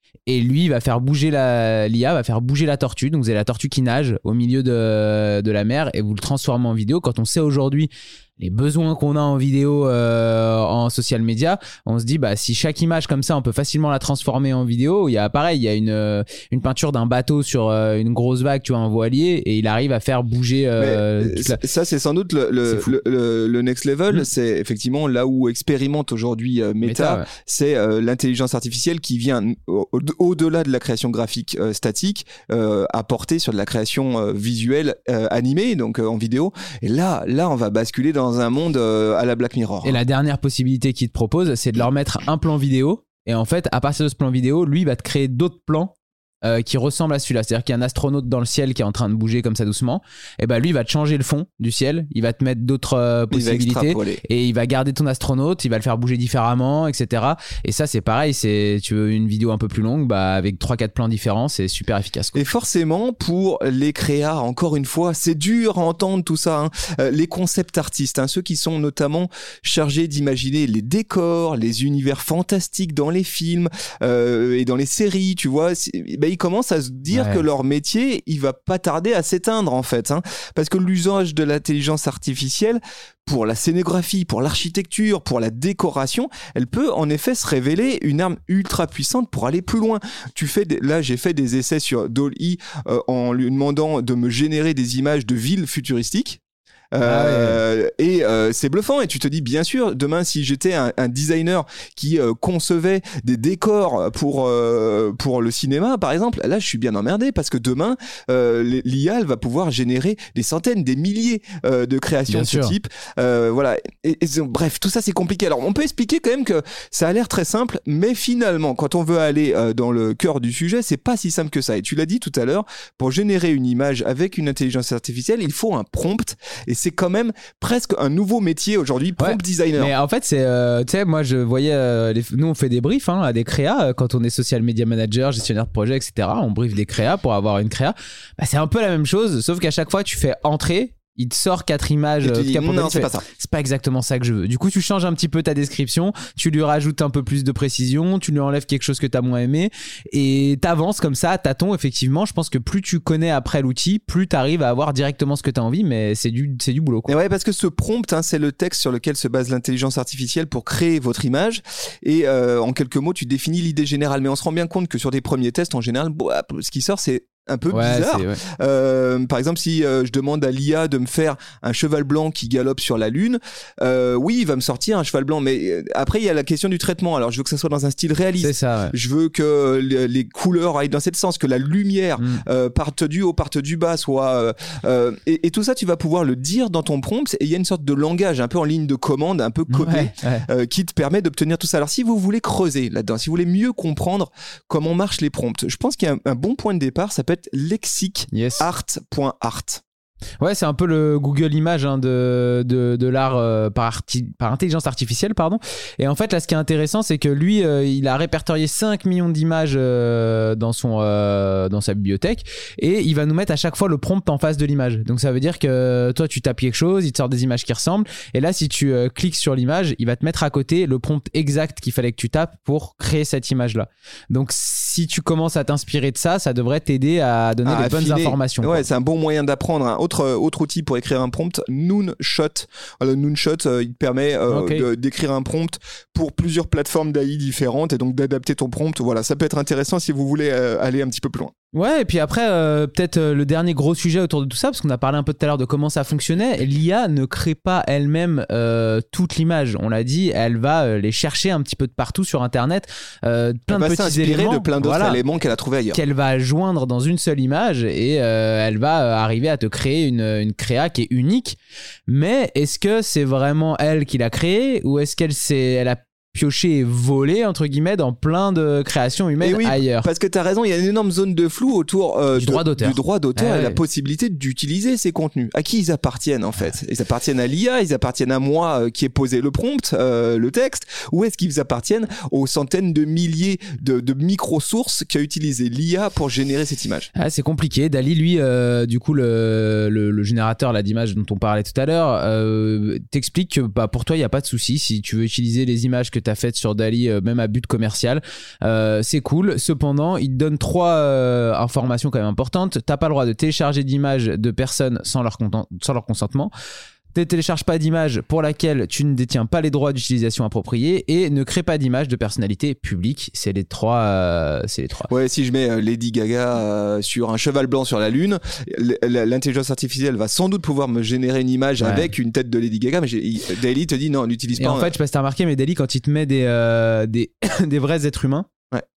Et lui il va faire bouger la l'IA va faire bouger la tortue. Donc vous avez la tortue qui nage au milieu de, de la mer et vous le transformez en vidéo. Quand on sait aujourd'hui les besoins qu'on a en vidéo euh, en social media, on se dit bah si chaque image comme ça on peut facilement la transformer en vidéo, il y a pareil, il y a une euh, une peinture d'un bateau sur euh, une grosse vague, tu vois un voilier et il arrive à faire bouger euh, la- euh, ça c'est sans doute le, le, le, le- le next level Mm. c'est effectivement là où expérimente aujourd'hui euh, Meta, Meta, ouais. c'est euh, l'intelligence artificielle qui vient au- au- au-delà de la création graphique euh, statique euh, apporter sur de la création euh, visuelle euh, animée donc euh, en vidéo et là là on va basculer dans dans un monde euh, à la Black Mirror. Et la dernière possibilité qu'il te propose, c'est de leur mettre un plan vidéo. Et en fait, à partir de ce plan vidéo, lui va te créer d'autres plans euh, qui ressemble à celui-là. C'est-à-dire qu'il y a un astronaute dans le ciel qui est en train de bouger comme ça doucement. Et ben lui, il va te changer le fond du ciel. Il va te mettre d'autres euh, possibilités. Et il va garder ton astronaute, il va le faire bouger différemment, etc. Et ça, c'est pareil. C'est tu veux une vidéo un peu plus longue, bah avec 3-4 plans différents, c'est super efficace. quoi. Et forcément, pour les créas, encore une fois, c'est dur à entendre tout ça. hein. Euh, les concept artistes, hein, ceux qui sont notamment chargés d'imaginer les décors, les univers fantastiques dans les films euh, et dans les séries, tu vois, ben, ils commencent à se dire Ouais. que leur métier, il va pas tarder à s'éteindre en fait, hein. parce que l'usage de l'intelligence artificielle pour la scénographie, pour l'architecture, pour la décoration, elle peut en effet se révéler une arme ultra puissante pour aller plus loin. Tu fais des- là, j'ai fait des essais sur Dolly euh, en lui demandant de me générer des images de villes futuristiques. Euh, Et euh, c'est bluffant. Et tu te dis, bien sûr, demain, si j'étais un, un designer qui euh, concevait des décors pour pour le cinéma, par exemple, là, je suis bien emmerdé parce que demain, l'IA va pouvoir générer des centaines, des milliers de créations Bien de ce sûr. type. Voilà. Et, et c'est- bref, tout ça, c'est compliqué. Alors, on peut expliquer quand même que ça a l'air très simple, mais finalement, quand on veut aller dans le cœur du sujet, c'est pas si simple que ça. Et tu l'as dit tout à l'heure, pour générer une image avec une intelligence artificielle, il faut un prompt. Et c'est quand même presque un nouveau métier aujourd'hui, prompt Ouais, designer. Mais en fait, c'est, euh, tu sais, moi je voyais, euh, les- nous on fait des briefs hein, à des créas euh, quand on est social media manager, gestionnaire de projet, etc. On brief des créas pour avoir une créa. Bah, c'est un peu la même chose, sauf qu'à chaque fois tu fais entrer, il te sort quatre images. Et tu euh, dis, cap- non, tu c'est pas ça. c'est pas exactement ça que je veux. Du coup, tu changes un petit peu ta description, tu lui rajoutes un peu plus de précision, tu lui enlèves quelque chose que t'as moins aimé, et t'avances comme ça, tâtons. Effectivement, je pense que plus tu connais après l'outil, plus t'arrives à avoir directement ce que t'as envie, mais c'est du, c'est du boulot. Quoi. Et ouais, parce que ce prompt, hein, c'est le texte sur lequel se base l'intelligence artificielle pour créer votre image. Et euh, en quelques mots, tu définis l'idée générale. Mais on se rend bien compte que sur des premiers tests, en général, ah, ce qui sort, c'est un peu Ouais, bizarre. ouais. Euh, par exemple, si euh, je demande à l'IA de me faire un cheval blanc qui galope sur la lune, euh, oui, il va me sortir un cheval blanc. Mais après, il y a la question du traitement. Alors, je veux que ça soit dans un style réaliste. C'est ça, ouais. Je veux que les, les couleurs aillent dans ce sens, que la lumière Mm. parte du haut, parte du bas, soit et, et tout ça, tu vas pouvoir le dire dans ton prompt. Et il y a une sorte de langage un peu en ligne de commande, un peu codé, qui te permet d'obtenir tout ça. Alors, si vous voulez creuser là-dedans, si vous voulez mieux comprendre comment marchent les prompts, je pense qu'il y a un, un bon point de départ. Ça peut être Yes. Ouais, c'est un peu le Google Image hein, de, de, de l'art euh, par, arti- par intelligence artificielle, pardon. Et en fait, là, ce qui est intéressant, c'est que lui, euh, il a répertorié 5 millions d'images euh, dans, son, dans sa bibliothèque et il va nous mettre à chaque fois le prompt en face de l'image. Donc, ça veut dire que toi, tu tapes quelque chose, il te sort des images qui ressemblent. Et là, si tu cliques sur l'image, il va te mettre à côté le prompt exact qu'il fallait que tu tapes pour créer cette image-là. Donc, si tu commences à t'inspirer de ça, ça devrait t'aider à donner à les bonnes informations. Ouais, c'est un bon moyen d'apprendre. Un autre, euh, autre outil pour écrire un prompt, Noonshot. Le Noonshot, euh, il te permet euh, d'écrire un prompt pour plusieurs plateformes d'AI différentes et donc d'adapter ton prompt. Voilà, ça peut être intéressant si vous voulez aller un petit peu plus loin. Ouais, et puis après, euh, peut-être euh, le dernier gros sujet autour de tout ça, parce qu'on a parlé un peu tout à l'heure de comment ça fonctionnait. L'IA ne crée pas elle-même euh, toute l'image. On l'a dit, elle va les chercher un petit peu de partout sur Internet, plein Elle de petits éléments. de plein d'autres voilà, éléments qu'elle a trouvé ailleurs. qu'elle va joindre dans une seule image et elle va arriver à te créer une, une créa qui est unique. Mais est-ce que c'est vraiment elle qui l'a créée ou est-ce qu'elle s'est, elle a pioché et volé entre guillemets dans plein de créations humaines oui, ailleurs Parce que tu as raison, il y a une énorme zone de flou autour euh, Du de- droit d'auteur. du droit d'auteur Eh et la possibilité d'utiliser ces contenus. À qui ils appartiennent en fait? Ils appartiennent à l'IA, ils appartiennent à moi euh, qui ai posé le prompt, euh, le texte, ou est-ce qu'ils appartiennent aux centaines de milliers de, de micro-sources qu'a utilisé l'IA pour générer cette image? Ah, c'est compliqué. Dali, lui, euh, du coup, le, le, le générateur là, d'images dont on parlait tout à l'heure, euh, t'explique que bah, pour toi, il n'y a pas de souci. Si tu veux utiliser les images que tu as faites sur Dali, euh, même à but commercial, euh, c'est cool. Cependant, il donne trois euh, informations quand même importantes. T'as pas le droit de télécharger d'images de personnes sans leur, sans leur consentement. Ne télécharge pas d'image pour laquelle tu ne détiens pas les droits d'utilisation appropriés et ne crée pas d'image de personnalité publique. C'est les trois. euh, c'est les trois. Ouais, si je mets euh, Lady Gaga euh, sur un cheval blanc sur la Lune, l'intelligence artificielle va sans doute pouvoir me générer une image Ouais. avec une tête de Lady Gaga, mais Daily te dit non, n'utilise Et pas. en fait, je sais pas si t'as remarqué, mais Dali, quand il te met des, euh, des, des vrais êtres humains.